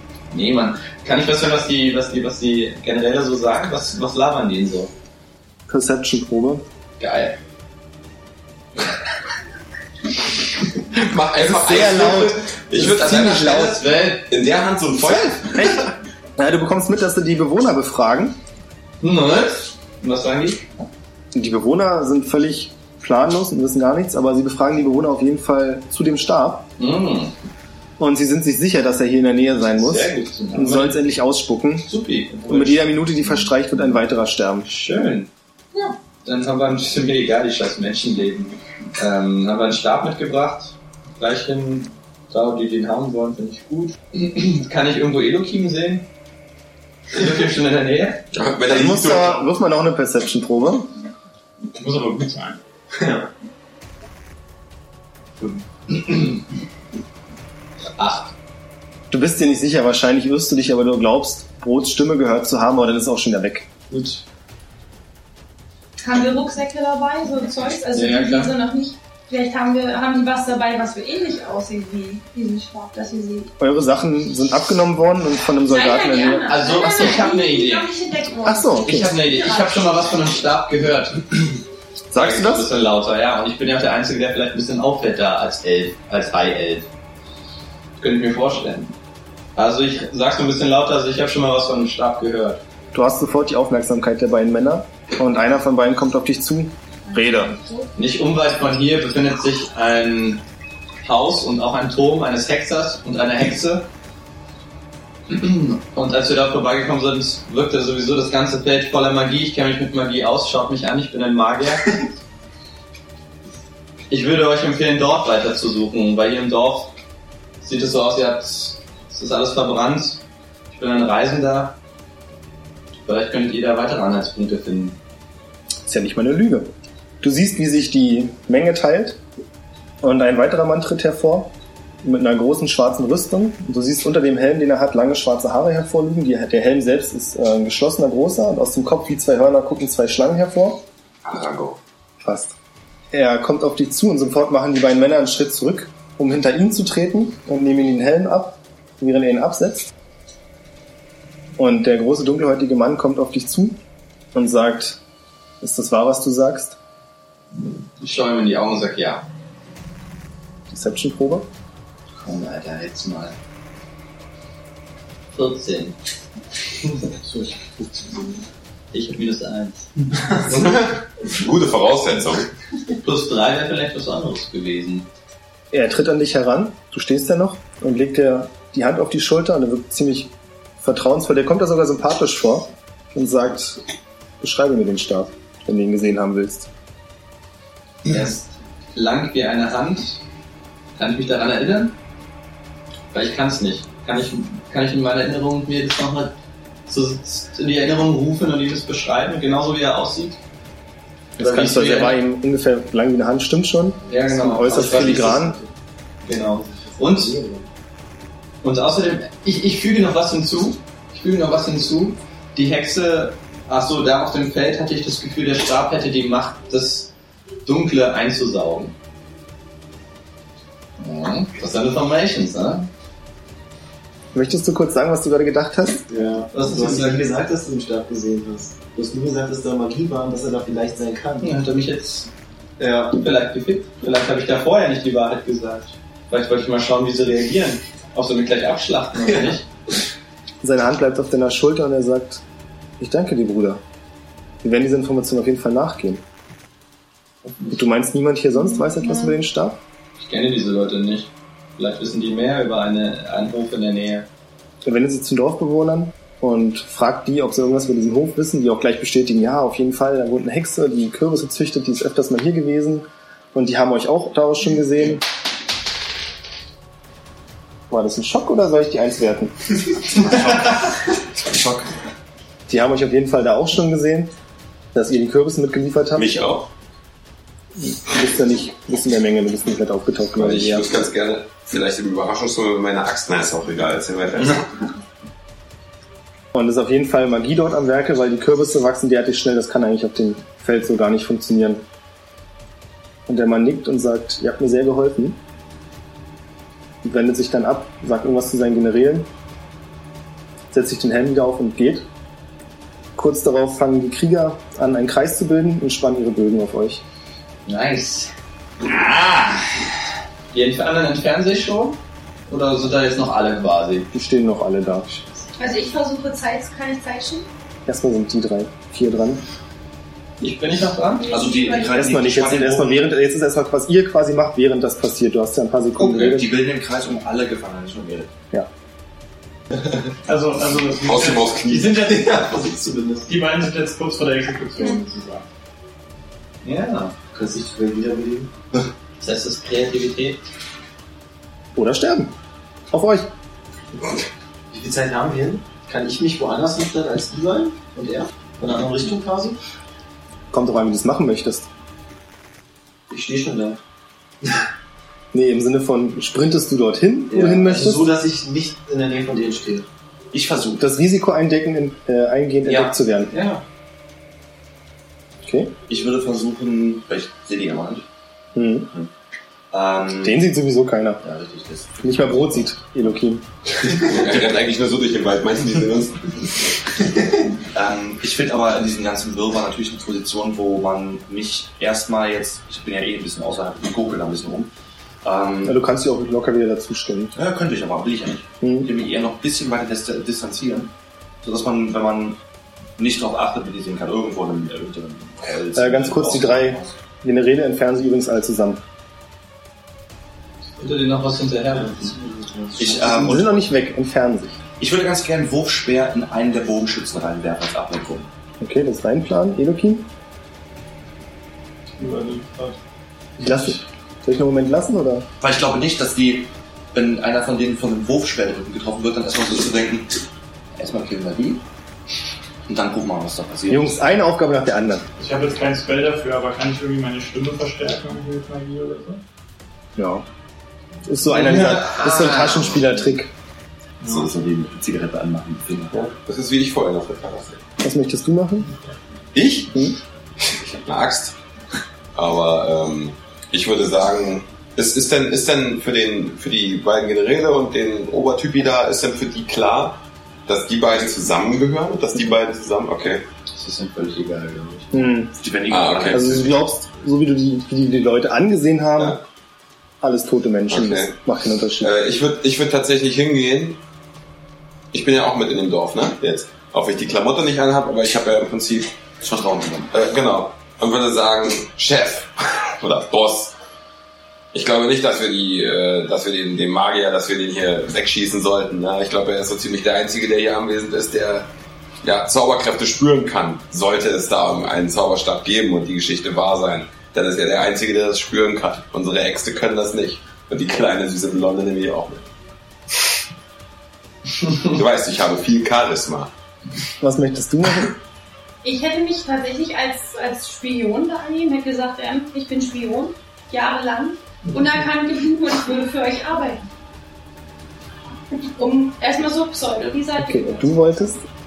Nee, Mann. Kann ich was hören, was die, was die, was die Generäle so sagen? Was, was labern die denn so? Perception-Probe. Geil. Mach einfach Also Sehr eins. laut. Ich würde an deiner Ziemlich laut. Stelle Well, in der Hand so ein Feuer. Echt? Ja, du bekommst mit, dass sie die Bewohner befragen. hm, und? Und was sagen die? Und Die Bewohner sind völlig planlos und wissen gar nichts, aber sie befragen die Bewohner auf jeden Fall zu dem Stab. Hm, Und sie sind sich sicher, dass er hier in der Nähe sein muss. sehr gut. Und soll es endlich ausspucken. Supi. Und mit jeder Minute, die verstreicht, wird ein weiterer sterben. Schön. Ja. Dann haben wir ein bisschen mir egal, die scheiß Menschenleben. Ähm, haben wir einen Stab mitgebracht. Gleich hin, da die den haben wollen, finde ich gut. Kann ich irgendwo Elokim sehen? Elokim schon in der Nähe? Wenn er Dann nicht muss so da, wirf mal noch eine Perception-Probe. Muss aber gut sein. Acht. Du bist dir nicht sicher, wahrscheinlich irrst du dich, aber du glaubst, Brots Stimme gehört zu haben, aber dann ist er auch schon wieder weg. Gut. Haben wir Rucksäcke dabei, so Zeugs? Also Ja, ja, die klar. sind noch nicht. Vielleicht haben wir haben die was dabei, was wir ähnlich aussehen wie diesen Schwab, das ihr seht. Eure Sachen sind abgenommen worden und von einem Soldaten Nein, nein, die erledigt. anderen. Also, Nein, nein, achso, ich nein, hab eine die, die Idee. noch nicht entdeckt worden. Genau. Ach so, Ich okay. habe eine Idee. Ich habe schon mal was von einem Stab gehört. Sagst du Ein das? bisschen lauter, ja. Und ich bin ja auch der Einzige, der vielleicht ein bisschen auffällt da als Elf, als High Elf. Könnte ich mir vorstellen. Also ich sag's nur ein bisschen lauter, also ich habe schon mal was von einem Stab gehört. Du hast sofort die Aufmerksamkeit der beiden Männer und einer von beiden kommt auf dich zu. Rede. Nicht unweit von hier befindet sich ein Haus und auch ein Turm eines Hexers und einer Hexe. Und als wir da vorbeigekommen sind, wirkte sowieso das ganze Feld voller Magie. Ich kenne mich mit Magie aus, schaut mich an, ich bin ein Magier. Ich würde euch empfehlen, dort weiter zu suchen, weil hier im Dorf sieht es so aus, ihr habt, es ist alles verbrannt. Ich bin ein Reisender. Vielleicht könntet ihr da weitere Anhaltspunkte finden. Ist ja nicht mal eine Lüge. Du siehst, wie sich die Menge teilt und ein weiterer Mann tritt hervor mit einer großen schwarzen Rüstung. Und du siehst unter dem Helm, den er hat, lange schwarze Haare hervorliegen. Die, der Helm selbst ist äh, ein geschlossener großer und aus dem Kopf wie zwei Hörner gucken zwei Schlangen hervor. Arago. Fast. Er kommt auf dich zu und sofort machen die beiden Männer einen Schritt zurück, um hinter ihn zu treten und nehmen ihn den Helm ab, während er ihn absetzt. Und der große dunkelhäutige Mann kommt auf dich zu und sagt, ist das wahr, was du sagst? Ich schaue ihm in die Augen und sage, ja. Deception-Probe? Komm, Alter, jetzt mal. 14. Ich hab minus 1. Gute Voraussetzung. Plus 3 wäre vielleicht was anderes gewesen. Er tritt an dich heran, du stehst da noch und legt dir die Hand auf die Schulter und er wirkt ziemlich vertrauensvoll. Der kommt da sogar sympathisch vor und sagt, beschreibe mir den Stab, wenn du ihn gesehen haben willst. Er ist lang wie eine Hand. Kann ich mich daran erinnern? Weil ich kann es nicht. Kann ich, kann ich in meiner Erinnerung mir das nochmal so in die Erinnerung rufen und ihm das beschreiben, genauso wie er aussieht? Das kannst du, also er war ihm ungefähr lang wie eine Hand, stimmt schon. Ja, Das ist genau. äußerst Aber ich weiß nicht, filigran. Genau. Und, und außerdem, ich, ich füge noch was hinzu. Ich füge noch was hinzu. Die Hexe, ach so, da auf dem Feld hatte ich das Gefühl, der Stab hätte die Macht, das Dunkle einzusaugen. Ja, das sind Informations, ne? Möchtest du kurz sagen, was du gerade gedacht hast? Ja, Was du hast hast du nicht gesagt? gesagt, dass du den Stab gesehen hast. Du hast nur gesagt, dass da Magie war und dass er da vielleicht sein kann. Dann hat er mich jetzt Ja. vielleicht gefickt. Vielleicht habe ich da vorher nicht die Wahrheit gesagt. Vielleicht wollte ich mal schauen, wie sie reagieren. Ob sie mich gleich abschlachten oder nicht. Seine Hand bleibt auf deiner Schulter und er sagt, Ich danke dir, Bruder. Wir werden diese Information auf jeden Fall nachgehen. Du meinst, niemand hier sonst weiß etwas über den Stab? Ich kenne diese Leute nicht. Vielleicht wissen die mehr über eine, einen Hof in der Nähe. Dann wendet sich zu den Dorfbewohnern und fragt die, ob sie irgendwas über diesen Hof wissen, die auch gleich bestätigen, ja, auf jeden Fall, da wurde eine Hexe, die Kürbisse züchtet, die ist öfters mal hier gewesen und die haben euch auch daraus schon gesehen. War das ein Schock oder soll ich die eins werten? Schock. Die haben euch auf jeden Fall da auch schon gesehen, dass ihr die Kürbissen mitgeliefert habt. Mich auch. Du bist ja nicht, du bist in der Menge, du bist nicht weit aufgetaucht. Weil ich ja. würde ganz gerne vielleicht im Überraschungsmoment mit meiner Axt, na ist auch egal, erzähl weiter. Und es ist auf jeden Fall Magie dort am Werke, weil die Kürbisse wachsen derartig schnell, das kann eigentlich auf dem Feld so gar nicht funktionieren. Und der Mann nickt und sagt, ihr habt mir sehr geholfen. Und wendet sich dann ab, sagt irgendwas zu seinen Generälen, setzt sich den Helm wieder auf und geht. Kurz darauf fangen die Krieger an, einen Kreis zu bilden und spannen ihre Bögen auf euch. Nice. Ah. Die entf- anderen entfernen sich schon? Oder sind da jetzt noch alle quasi? Die stehen noch alle da. Also ich versuche Zeit, kann ich Zeit schieben? Erstmal sind die drei, vier dran. Ich bin nicht noch dran? Also die, die Kreise, Erstmal die nicht, jetzt, spannen erstmal um- während, jetzt ist erstmal, was ihr quasi macht, während das passiert. Du hast ja ein paar Sekunden Okay, geredet. die bilden den Kreis um alle Gefangenen, nicht nur mir. Also, also das die Aus sind dem jetzt- aus die Knie. sind jetzt, Zumindest. die beiden sind jetzt kurz vor der Exekution sozusagen. Ja. Kannst dich wieder wiederbeleben? Das heißt, das ist Kreativität. Oder sterben. Auf euch. Wie viel Zeit haben wir? Kann ich mich woanders hinstellen als du sein? Und er? Von einer anderen Richtung quasi? Kommt drauf an, wie du es machen möchtest. Ich stehe schon da. Nee, im Sinne von, sprintest du dorthin, wo du hin möchtest? Also so, dass ich nicht in der Nähe von denen stehe. Ich versuche. das Risiko eindecken, in, äh, eingehend Ja. entdeckt zu werden. Ja. Okay. Ich würde versuchen, weil ich sehe die ja mal nicht. Mhm. Ähm, Den sieht sowieso keiner. Ja, richtig, das. Nicht mal Brot sieht Elokim. Der rennt eigentlich nur so durch den Wald, meinst du, die sind uns? Ähm, ich finde aber in diesem ganzen Wirrwarr natürlich eine Position, wo man mich erstmal jetzt, ich bin ja eh ein bisschen außerhalb, ich gucke da ein bisschen rum. Ja, Ähm, Also du kannst dich auch locker wieder dazustellen. ja, könnte ich aber, will ich ja nicht. Ich Mhm. will mich eher noch ein bisschen weiter dis distanzieren, sodass man, wenn man nicht darauf achtet, wie die sehen kann, irgendwo in einem äh, hinter einem Fels. Äh, ganz kurz, die drei. Generäle entfernen sie übrigens alle zusammen. Könnte dir noch was hinterher? Ich, ähm, sie und sind noch nicht weg, entfernen sich. ich würde ganz gerne einen Wurfspeer in einen der Bogenschützen reinwerfen als Ablenkung. Okay, das ist dein Plan, Elokim. Ich lasse dich. Soll ich noch einen Moment lassen, oder? Weil ich glaube nicht, dass die, wenn einer von denen von einem Wurfschwertrücken getroffen wird, dann erstmal so zu denken, erstmal killen wir die. Und dann gucken wir mal, was da passiert. Jungs, eine Aufgabe nach der anderen. Ich habe jetzt kein Spell dafür, aber kann ich irgendwie meine Stimme verstärken mit Magie oder so? Ja. Ist so einer dieser, ist so ein Taschenspielertrick. So ist wie eine Zigarette anmachen. Finger. Das ist wie ich vorhin auf der Terrasse. Was möchtest du machen? Ich? Mhm. Ich habe eine Axt. Aber ähm, ich würde sagen, ist, ist denn, ist denn für, den, für die beiden Generäle und den Obertypi da, ist denn für die klar, dass die beiden zusammengehören? Dass die beiden zusammen, okay. Das ist ihm völlig egal, glaube ich. Hm. Die werden die Ah, okay. Also du glaubst, so wie du die, wie die, die Leute angesehen haben, Ja. alles tote Menschen. Okay. Das macht keinen Unterschied. Äh, ich würde ich würd tatsächlich hingehen. Ich bin ja auch mit in dem Dorf, ne? Jetzt. Auch wenn ich die Klamotte nicht anhab, aber ich habe ja im Prinzip Das Vertrauen genommen. Äh, genau. Und würde sagen, Chef oder Boss. Ich glaube nicht, dass wir die, äh, dass wir den, den Magier, dass wir den hier wegschießen sollten. Ne? Ich glaube, er ist so ziemlich der Einzige, der hier anwesend ist, der ja, Zauberkräfte spüren kann. Sollte es da einen Zauberstab geben und die Geschichte wahr sein, dann ist er der Einzige, der das spüren kann. Unsere Äxte können das nicht. Und die kleine süße Blonde nehme ich auch mit. Du weißt, ich habe viel Charisma. Was möchtest du machen? Ich hätte mich tatsächlich als, als Spion da annehmen, hätte gesagt, ähm, ich bin Spion, jahrelang, unerkannt geblieben und ich würde für euch arbeiten. Um erstmal so Pseudo, wie seid Okay, ihr? und du wolltest?